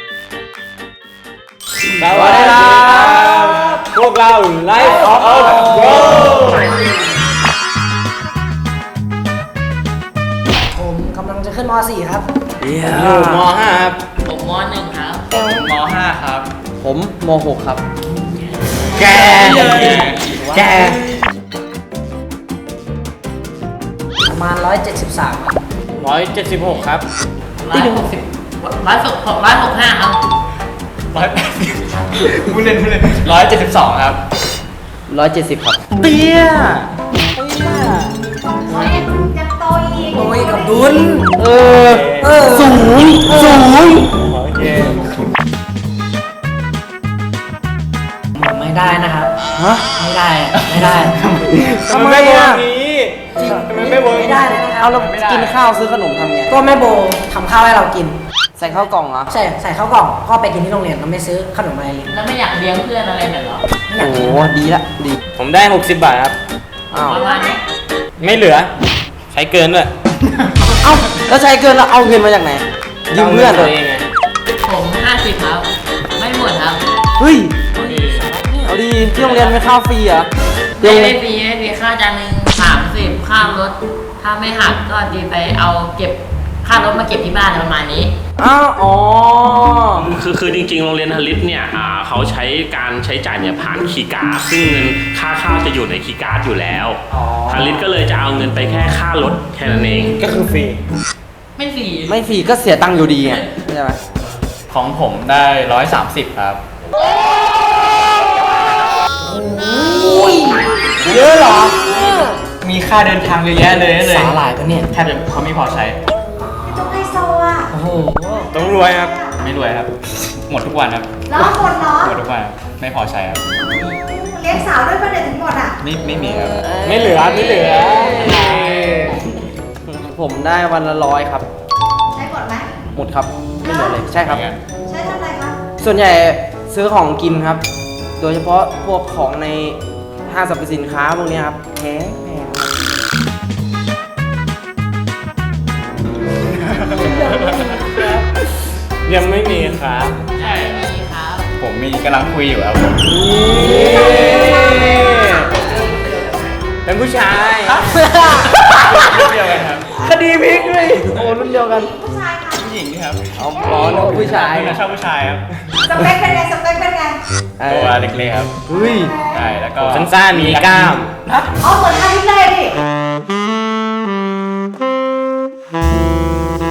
สวัสดีครับ พวกเราไลฟ์ออฟโรผมกำลังจะขึ้นม .4 ครับ อยู่ม .5 ครับ ผมมหนึ่งครับ ม .5 ครับ ผมม .6 ครับ แก แก ประมาณ 173ครับร้อยเจ็ดสิบหกครับ ร้อยหกสิบร้อยหกร้อยหกห้าครับร้อยแปดสิบ พูดเล่นพูดเล่นร้อยเจ็ดสิบสองครับ170ครับเตี้ยเขายังยังโตอีกโอ้ยกับดุลเออเออสูงสูงโอเคไม่ได้นะครับฮะไม่ได้ไม่ได้ทำไมไม่เวิร์กนี้ทำไมไม่เวิร์กไม่ได้เลยนะครับเอาเรากินข้าวซื้อขนมทำไงก็แม่โบทำข้าวให้เรากิน ใส่ข้าวกล่องเหรอใส่ใส่ข้าวกล่องก็ไปกินที่โรงเรียนเราไม่ซื้อขนมอะไรเลยแล้วไม่อยากเลี้ยงเพื่อนอะไรหน่อยเหรอไม่อยากโอ้กินโหดีละดีผมได้ 60 บาทครับ อ้าวประมาณนี้ไม่เหลือ ใช้เกินด้วยเอ้าแล้วใช้เกินแล้วเอาเงินมาจากไหนยืมเพื่อนตัเลวยเองไงผมห้าสิบครับ ไม่หมดครับเฮ้ยเอาดีที่โรงเรียนไม่ข้าวฟรีเหรอไม่ได้ฟรีไม่ฟรีค่าจานหนึ่งสามสิบค่ารถ ถ้าไม่หักก็ดีไปเอาเก็บ ค่ารถมาเก็บที่บ้านประมาณนี้ อ้าวอ๋อ คือคือจริงๆ โรงเรียนฮาริสเนี่ยอ่าเขาใช้การใช้จ่ายเนี่ยผ่านคีย์การ์ดซึ่งเงินค่าข้าวจะอยู่ในคีย์การ์ดอยู่แล้วฮาริสก็เลยจะเอาเงินไปแค่ค่ารถแค่นั้นเอง ก็คือฟรีไม่ฟรีไม่ฟรีก็เสียตังค์อยู่ดีไงใช่ไหมของผมได้ร้อยสามสิบครับ เยอะเหรอมีค่าเดินทางเยอะแยะเลยเลยสาหร่ายปะเนี่ย แทบจะเขาไม่พอใช้ ต้องรวยครับ ไม่รวยครับ หมดทุกวันครับ แล้วหมดเนาะหมดทุกวันครับไม่พอใช้ครับ เลี้ยงสาวด้วยประเด็นถึงหมดอะ ไม่ไม่มีครับ ไม่เหลือไม่เหลือ ผมได้วันละร้อยครับ ใช้หมดไหมหมดครับ ไม่เหลือเลยใช่ครับ ใช้ทำอะไรครับ ส่วนใหญ่ซื้อของกินครับ โดยเฉพาะพวกของในห้างสรรพสินค้าพวกเนี้ยครับแพงแพง ยังไม่มีครับใช่มีครับผมมีกำลังคุยอยู่ครับผมเป็นผู้ชายเดียวกันครับคดีพลิกด้วยโอ้รุ่นเดียวกัน ผู้ชายค่ะผู้หญิงครับเอาอ๋อนึกว่าผู้ชายผมชอบผู้ชายครับสเปคเป็นไงสเปคเป็นไงเอตัวอเล็กๆครับเฮ้ยใช่แล้วก็สั้นๆมีกล้ามอ๋อเหมือนท่าที่เลยดิ